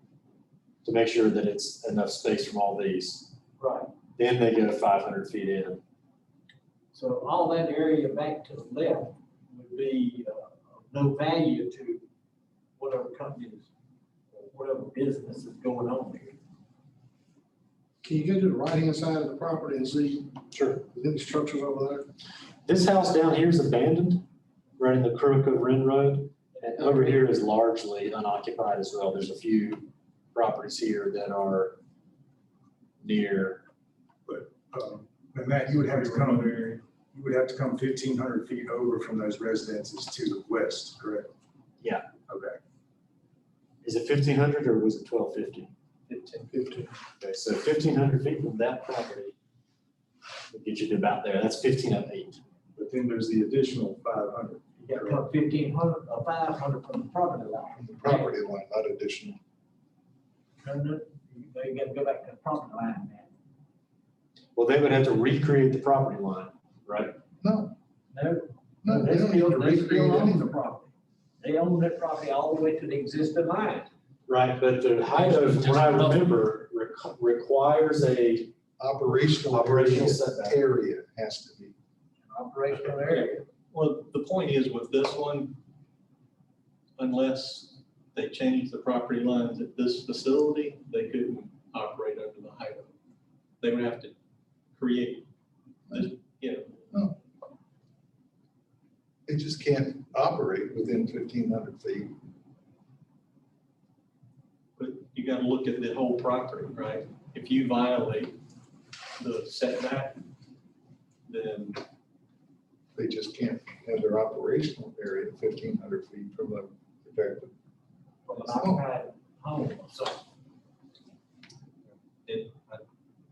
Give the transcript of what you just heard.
to make sure that it's enough space from all these. Right, Then they go five hundred feet in. so all that area back to the left would be, uh, of no value to whatever companies, or whatever business is going on there. Can you go to the right-hand side of the property and see, Sure. is any structures over there? This house down here is abandoned, right in the crook of Ren Road. And over here is largely unoccupied as well. There's a few properties here that are near, um, and Matt, you would have to come, you would have to come fifteen hundred feet over from those residences to the west, correct? Yeah. Okay, is it fifteen hundred or was it twelve fifty? Fifteen. Okay, so fifteen hundred feet from that property would get you to about there. That's fifteen of eight. but then there's the additional five hundred. You got about fifteen hundred, or five hundred from the property line. The property line, not additional. No, no, you you gotta go back to the property line, man. Well, they would have to recreate the property line, right? No, No, no, they don't need to They recreate still own the anything. property. They own that property all the way to the existing line. Right, but the height of, what I remember, requ- requires a Operational. Operational setback. Area has to be. Operational area. Well, the point is with this one, unless they change the property lines at this facility, they couldn't operate under the highway. They would have to create, this, you know, They just can't operate within fifteen hundred feet. But you gotta look at the whole property, right? If you violate the setback, then They just can't have their operational area fifteen hundred feet from the protected. From an occupied oh, home, so. it. I-